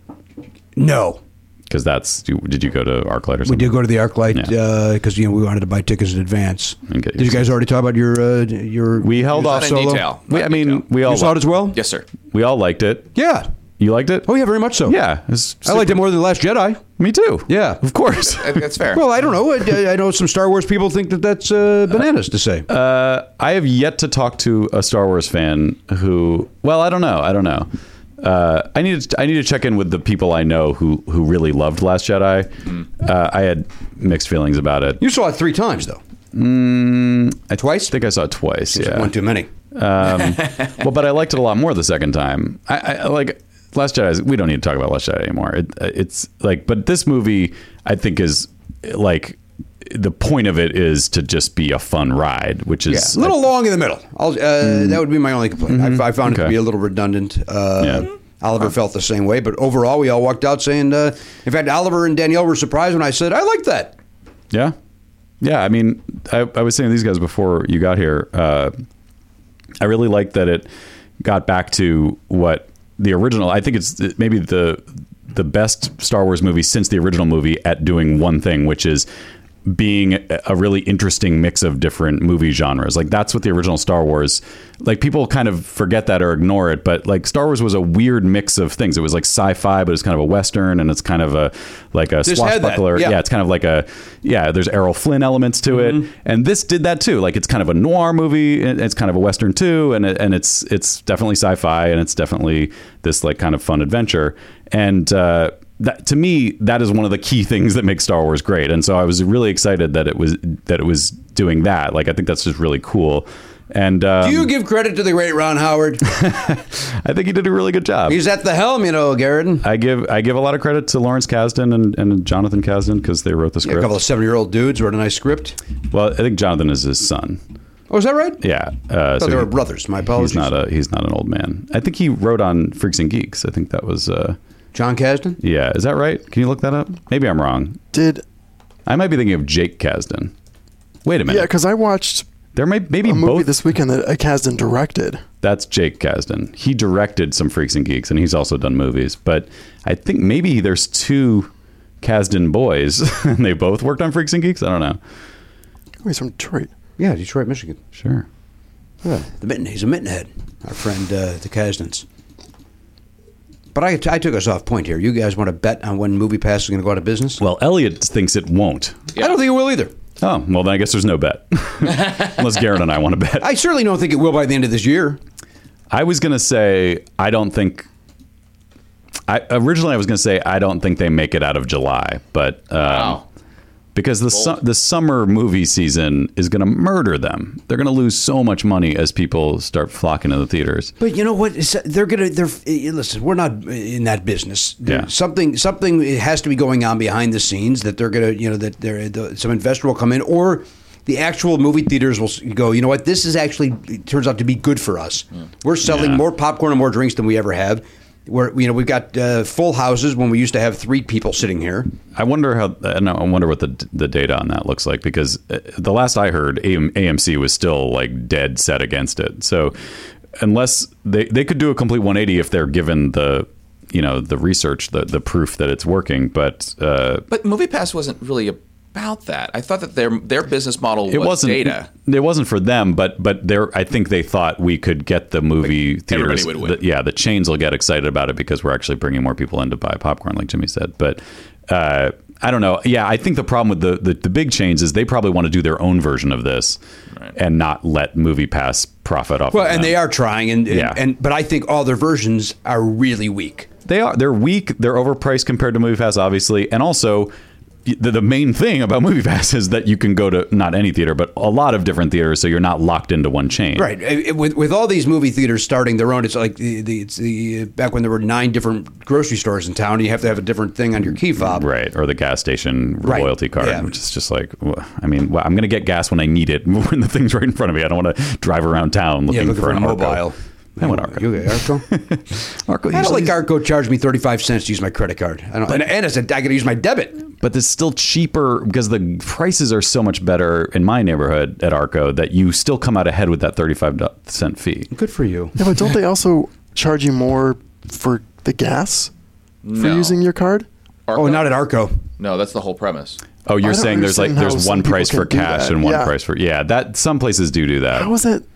no, Because that's you- did you go to ArcLight or we something? did go to the ArcLight because Yeah. you know we wanted to buy tickets in advance. Okay. Did you guys already talk about your uh, your? We held Not off in Solo. detail. We, Not I in mean, detail. we all You saw it as well. Yes, sir. we all liked it. Yeah. You liked it? Oh yeah, very much so. yeah. It's I liked it more than the Last Jedi. Me too. Yeah. of course. I think that's fair. Well, I don't know. I, I know some Star Wars people think that that's uh, bananas to say. Uh, I have yet to talk to a Star Wars fan who. Well, I don't know. I don't know. Uh, I need to, I need to check in with the people I know who who really loved Last Jedi. Mm-hmm. Uh, I had mixed feelings about it. you saw it three times though. I Twice? think I saw it twice. yeah, One too many. well, but I liked it a lot more the second time. I, I I like Last Jedi. Is, we don't need to talk about Last Jedi anymore. It, it's like, but this movie, I think, is like the point of it is to just be a fun ride, which Yeah, is a little long in the middle. I'll, uh, That would be my only complaint. I, I found it Mm-hmm. to Okay. be a little redundant. Uh, Yeah. Oliver felt the same way, but overall, we all walked out saying. Uh, in fact, Oliver and Danielle were surprised when I said, "I like that." Yeah. Yeah. I mean, I, I was saying to these guys before you got here, uh, I really like that it got back to what the original, I think it's th- maybe the, the best Star Wars movie since the original movie at doing one thing, which is being a- a really interesting mix of different movie genres. Like that's what the original Star Wars, like people kind of forget that or ignore it, but like Star Wars was a weird mix of things. It was like sci-fi, but it's kind of a Western and it's kind of a, like a had that, swashbuckler. yeah. yeah, it's kind of like a yeah there's errol flynn elements to Mm-hmm. it and this did that too like it's kind of a noir movie and it's kind of a western too and it, and it's it's definitely sci-fi and it's definitely this like kind of fun adventure and uh that, to me, that is one of the key things that makes Star Wars great, and so I was really excited that it was that it was doing that. Like, I think that's just really cool, and um, Do you give credit to the great Ron Howard? I think he did a really good job. He's at the helm, you know, Garrett. I give I give a lot of credit to Lawrence Kasdan and, and Jonathan Kasdan because they wrote the A script. couple of seven-year-old dudes wrote a nice script. well, I think Jonathan is his son. Oh, is that right? Yeah. Uh, they he- were brothers. My apologies. He's not a he's not an old man. I think he wrote on Freaks and Geeks. I think that was uh John Kasdan. yeah. Is that right? Can you look that up? Maybe I'm wrong. Did I might be thinking of Jake Kasdan. Wait a minute. yeah, because I watched there might maybe a movie both. this weekend that Kasdan directed. That's Jake Kasdan. He directed some Freaks and Geeks, and he's also done movies. But I think maybe there's two Kasdan boys, and they both worked on Freaks and Geeks. I don't know. Oh, he's from Detroit. Yeah, Detroit, Michigan. Sure. Yeah, the mitten, he's a mittenhead. Our friend uh, the Kasdans. But I, I took us off point here. You guys want to bet on when MoviePass is going to go out of business? Well, Elliot thinks it won't. I don't think it will either. Oh well, then I guess there's no bet, unless Garrett and I want to bet. I certainly don't think it will by the end of this year. I was gonna say I don't think. I originally I was gonna say I don't think they make it out of July, but um, Wow. because the su- the summer movie season is gonna murder them. They're gonna lose so much money as people start flocking to the theaters. But you know what? It's- uh, They're gonna. They're eh, listen. We're not in that business. Yeah. Something. Something eh, has to be going on behind the scenes that they're gonna. You know that there the, some investor will come in or. The actual movie theaters will s- go. You know what? This is actually it turns out to be good for us. We're selling Yeah. more popcorn and more drinks than we ever have. We're you know we've got uh, full houses when we used to have three people sitting here. I wonder how. I know- I wonder what the the data on that looks like because uh, the last I heard, AM, AMC was still like dead set against it. So unless they they could do a complete 180 if they're given the you know the research the the proof that it's working, but uh, But MoviePass wasn't really about that. I thought that their their business model it was wasn't data. It wasn't for them, but but there. I think they thought we could get the movie everybody theaters. would win. the- yeah, the chains will get excited about it because we're actually bringing more people in to buy popcorn, like Jimmy said. But uh, I don't know. Yeah, I think the problem with the, the the big chains is they probably want to do their own version of this and not let Movie Pass profit off. Well, of and them. they are trying, and, and Yeah. and but I think all their versions are really weak. They are. They're weak. They're overpriced compared to MoviePass, obviously, and also. The, the main thing about MoviePass is that you can go to not any theater, but a lot of different theaters, so you're not locked into one chain. Right. Uh, With, with all these movie theaters starting their own, it's like the, the, it's the uh, back when there were nine different grocery stores in town, and you have to have a different thing on your key fob. Right, or the gas station Right, loyalty card, yeah. which is just like, wh- I mean, well, I'm going to get gas when I need it, when the thing's right in front of me. I don't want to drive around town looking, Yeah, looking for a an Arco. mobile. I went Arco. You okay, Arco? Arco I don't usually- like Arco charged me 35 cents to use my credit card. I don't, and, and I said, I got to use my debit. but it's still cheaper because the prices are so much better in my neighborhood at Arco that you still come out ahead with that 35 cent fee. Good for you. Yeah, but don't they also charge you more for the gas for No. using your card? Arco? Oh, not at Arco. No, that's the whole premise. Oh, you're I don't saying there's like understand how there's some one people price can for do cash that. and one Yeah. price for yeah. That some places do do that. How is that?